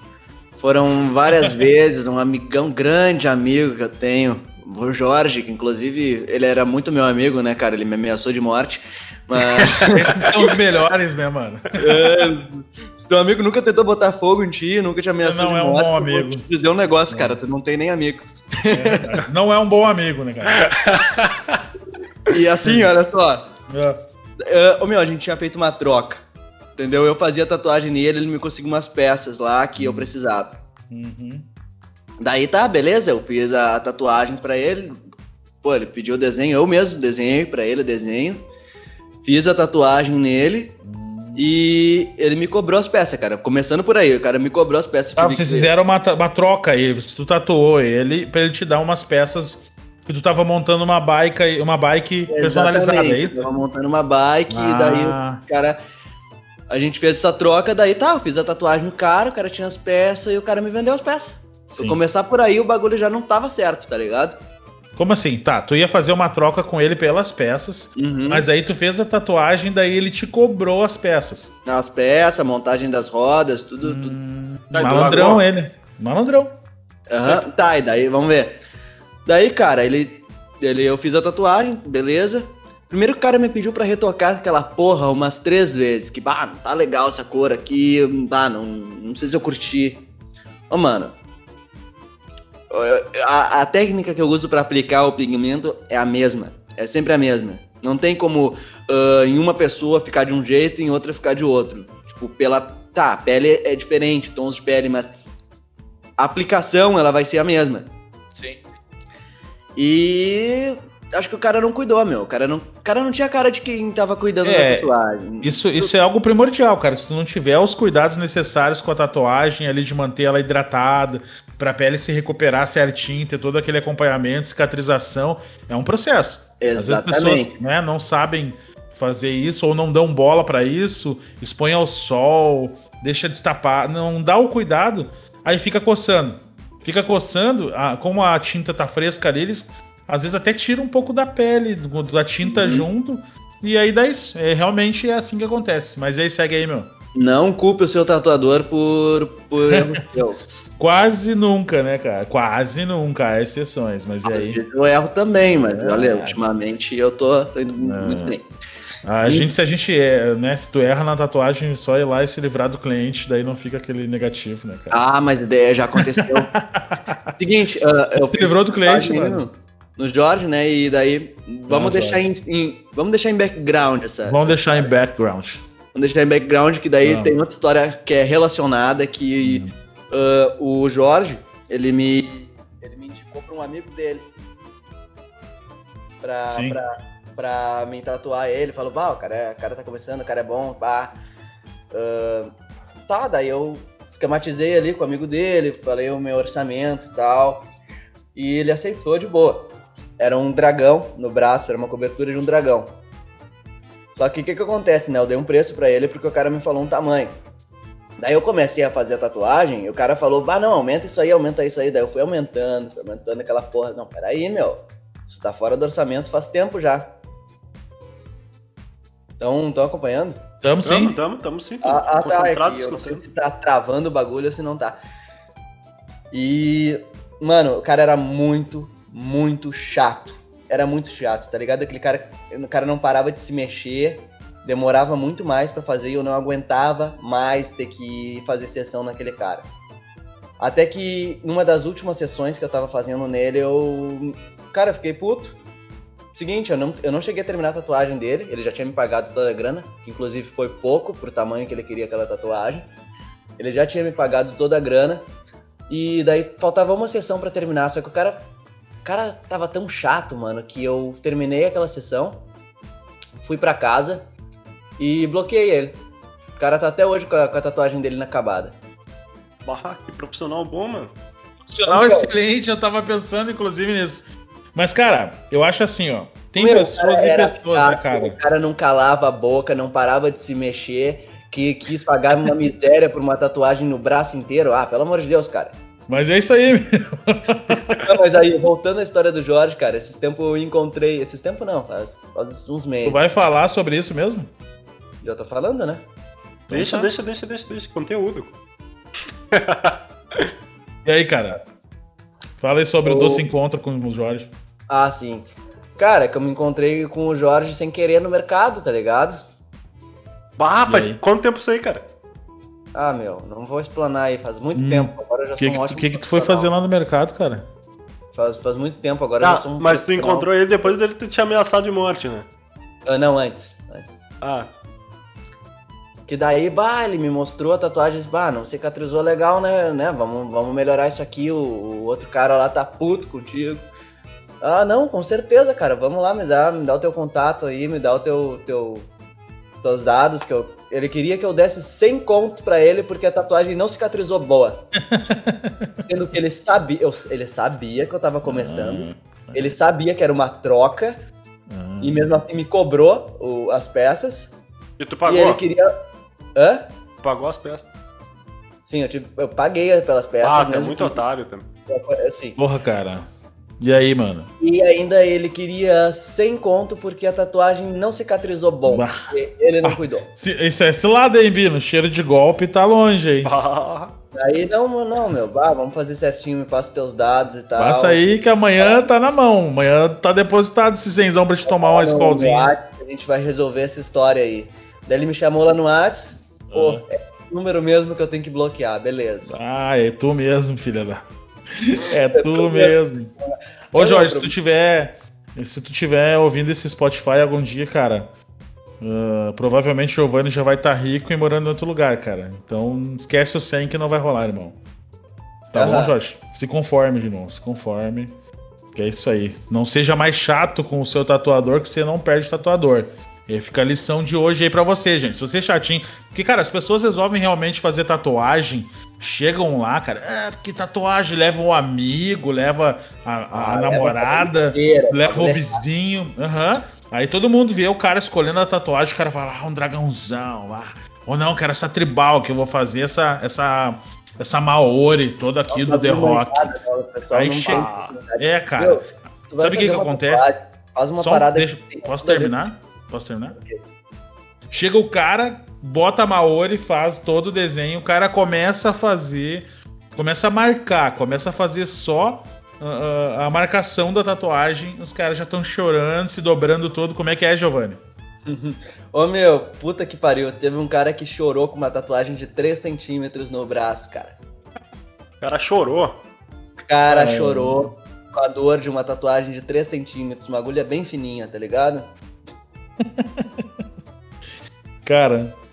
foram várias vezes. Um amigão, grande amigo que eu tenho, o Jorge, que inclusive ele era muito meu amigo, né, cara? Ele me ameaçou de morte. Mas. Esses são os melhores, né, mano? É, se teu amigo nunca tentou botar fogo em ti, nunca te ameaçou Não de é um morte, bom eu vou amigo. te dizer um negócio, cara, tu não tem nem amigos. É, não é um bom amigo, né, cara? E assim, olha só, É. é, ô meu, a gente tinha feito uma troca, entendeu? Eu fazia tatuagem nele, ele me conseguiu umas peças lá que eu precisava. Uhum. Daí tá, beleza, eu fiz a tatuagem pra ele. Pô, ele pediu o desenho, eu mesmo desenhei pra ele o desenho. Fiz a tatuagem nele e ele me cobrou as peças, cara. Começando por aí, o cara me cobrou as peças. Ah, vocês que- fizeram uma, uma troca aí, tu tatuou ele pra ele te dar umas peças que tu tava montando uma bike, uma bike personalizada aí. eu Tava montando uma bike e daí Ah, o cara. A gente fez essa troca, daí tá, eu fiz a tatuagem no cara, o cara tinha as peças e o cara me vendeu as peças. Se começar por aí, o bagulho já não tava certo, tá ligado? Como assim? Tá, tu ia fazer uma troca com ele pelas peças, Uhum. mas aí tu fez a tatuagem, daí ele te cobrou as peças. As peças, montagem das rodas, tudo, tudo. Hum, Daí tu malandrão ele. Malandrão. Aham, tá, e daí, vamos ver. Daí, cara, ele, ele. Eu fiz a tatuagem, beleza. Primeiro o cara me pediu pra retocar aquela porra umas três vezes. Que, bah, não tá legal essa cor aqui, bah, não, não sei se eu curti. Ô, mano. A, a técnica que eu uso pra aplicar o pigmento é a mesma. É sempre a mesma. Não tem como ah, em uma pessoa ficar de um jeito e em outra ficar de outro. Tipo, pela. Tá, pele é diferente, tons de pele, mas a aplicação ela vai ser a mesma. Sim. E acho que o cara não cuidou, meu. O cara não, o cara não tinha cara de quem tava cuidando É, da tatuagem. Isso, isso é algo primordial, cara. Se tu não tiver os cuidados necessários com a tatuagem ali de manter ela hidratada, pra pele se recuperar certinho, ter todo aquele acompanhamento, cicatrização, é um processo. Às vezes as Exatamente. pessoas né, não sabem fazer isso ou não dão bola pra isso, expõe ao sol, deixa destapar, não dá o cuidado, aí fica coçando. Fica coçando, a- como a tinta tá fresca ali, eles às vezes até tiram um pouco da pele, da tinta Uhum. junto, e aí dá isso. É, realmente é assim que acontece. Mas aí segue aí, meu. Não culpe o seu tatuador por, por erros seus. Quase nunca, né, cara? Quase nunca, há exceções, mas Às aí? vezes eu erro também, mas É. olha, ultimamente eu tô, tô indo É. muito bem. A E- gente, se a gente é, né, se tu erra na tatuagem, só ir lá e se livrar do cliente, daí não fica aquele negativo, né, cara? Ah, mas ideia já aconteceu. Seguinte, ah, eu Se livrou do cliente, mano. No, Jorge, né? E daí vamos Ah, deixar em, em- vamos deixar em background essa. Vamos deixar em background. Vamos deixar em background que daí tem outra história que é relacionada que Hum. ah, o Jorge, ele me ele me indicou pra um amigo dele. Pra, Sim. pra, pra me tatuar ele, falou, bah, o cara, é, o cara tá começando, o cara é bom, pá. Ah, tá, daí eu esquematizei ali com o amigo dele, falei o meu orçamento e tal. E ele aceitou de boa. Era um dragão no braço, era uma cobertura de um dragão. Só que o que, que acontece, né? Eu dei um preço pra ele porque o cara me falou um tamanho. Daí eu comecei a fazer a tatuagem e o cara falou, bah não, aumenta isso aí, aumenta isso aí. Daí eu fui aumentando, fui aumentando aquela porra. Não, peraí, meu. Isso tá fora do orçamento faz tempo já. Então, estão acompanhando? Tamo sim. Tamo, tamo, tamo sim. Ah, ah, tá, é que eu não sei se tá travando o bagulho ou se não tá. E, mano, o cara era muito, muito chato. Era muito chato, tá ligado? Aquele cara, o cara não parava de se mexer, demorava muito mais pra fazer e eu não aguentava mais ter que fazer sessão naquele cara. Até que numa das últimas sessões que eu tava fazendo nele, eu. Cara, eu fiquei puto. Seguinte, eu não, eu não cheguei a terminar a tatuagem dele, ele já tinha me pagado toda a grana, que inclusive foi pouco pro tamanho que ele queria aquela tatuagem. Ele já tinha me pagado toda a grana, e daí faltava uma sessão pra terminar, só que o cara, cara tava tão chato, mano, que eu terminei aquela sessão, fui pra casa e bloqueei ele. O cara tá até hoje com a, com a tatuagem dele inacabada. Bah, que profissional bom, mano. Profissional excelente, eu tava pensando inclusive nisso. Mas, cara, eu acho assim, ó. Tem Meu, pessoas e pessoas, chato, né, cara? O cara não calava a boca, não parava de se mexer, que quis pagar uma miséria por uma tatuagem no braço inteiro. Ah, pelo amor de Deus, cara. Mas é isso aí, meu. Não, mas aí, voltando à história do Jorge, cara, esses tempos eu encontrei. Esses tempos não, faz, faz uns Tu meses. vai falar sobre isso mesmo? Já tô falando, né? Então Deixa, tá. deixa, deixa, deixa, deixa. Conteúdo. E aí, cara? Fala aí sobre o Eu- doce encontro com o Jorge. Ah, sim. Cara, é que eu me encontrei com o Jorge sem querer no mercado, tá ligado? Bah, faz quanto tempo isso aí, cara? Ah, meu, não vou explanar aí, faz muito Hum. tempo. Agora eu já O sou que, um que, ótimo tu- que, que tu foi fazer lá no mercado, cara? Faz, faz muito tempo, agora eu já Ah, sou um mas tu encontrou ele depois dele ter te ameaçado de morte, né? Ah, não, antes. antes. Ah, Que daí, bah, ele me mostrou a tatuagem e disse, bah, não cicatrizou legal, né? né? Vamos, vamos melhorar isso aqui. O, o outro cara lá tá puto contigo. Ah, não, com certeza, cara. Vamos lá, me dá, me dá o teu contato aí, me dá o teu, teu teus dados que eu ele queria que eu desse 100 conto pra ele porque a tatuagem não cicatrizou boa. Sendo que ele sabia, eu, ele sabia que eu tava começando. Ah, ele sabia que era uma troca. Ah. E mesmo assim me cobrou o, as peças. E tu pagou? E ele queria. Hã? Pagou as peças. Sim, eu, tive, eu paguei pelas peças. Ah, é muito que... otário também. Assim. Porra, cara. E aí, mano? E ainda ele queria 100 conto porque a tatuagem não cicatrizou bom. Ele não cuidou. Isso é esse lado aí, Bino. Cheiro de golpe tá longe aí. Aí não, não, meu. Bah, vamos fazer certinho, me passa teus dados e tal. Passa aí que amanhã tá na mão. Amanhã tá depositado esse cenzão pra te tomar uma escolzinha. A gente vai resolver essa história aí. Daí ele me chamou lá no Whats. Pô, ah. é o número mesmo que eu tenho que bloquear, beleza. Ah, é tu mesmo, filha da. É tu mesmo. Ô Jorge, se tu tiver. Se tu tiver ouvindo esse Spotify algum dia, cara, uh, provavelmente o Giovanni já vai estar tá rico e morando em outro lugar, cara. Então esquece o 100 que não vai rolar, irmão. Tá uhum. bom, Jorge? Se conforme, irmão. Se conforme. Que é isso aí. Não seja mais chato com o seu tatuador, que você não perde tatuador. E fica a lição de hoje aí para você, gente. Se você é chatinho. Porque, cara, as pessoas resolvem realmente fazer tatuagem, chegam lá, cara, é, que tatuagem leva o um amigo, leva a, a ah, namorada, leva, leva o vizinho. Uhum. Aí todo mundo vê o cara escolhendo a tatuagem, o cara fala, ah, um dragãozão, ah. ou não, quero essa tribal que eu vou fazer, essa, essa, essa Maori toda aqui do The Rock. Né? Aí chega. É, cara. Sabe o que, que acontece? Faz uma Só parada. Deixa... Posso terminar? Posso terminar? Chega o cara, bota a Maori, faz todo o desenho, o cara começa a fazer, começa a marcar, começa a fazer só uh, a marcação da tatuagem, os caras já estão chorando, se dobrando todo. Como é que é, Giovanni? Ô meu, puta que pariu. Teve um cara que chorou com uma tatuagem de 3 centímetros no braço, cara. O cara chorou. O cara Ai. chorou com a dor de uma tatuagem de 3 centímetros, uma agulha bem fininha, tá ligado? cara.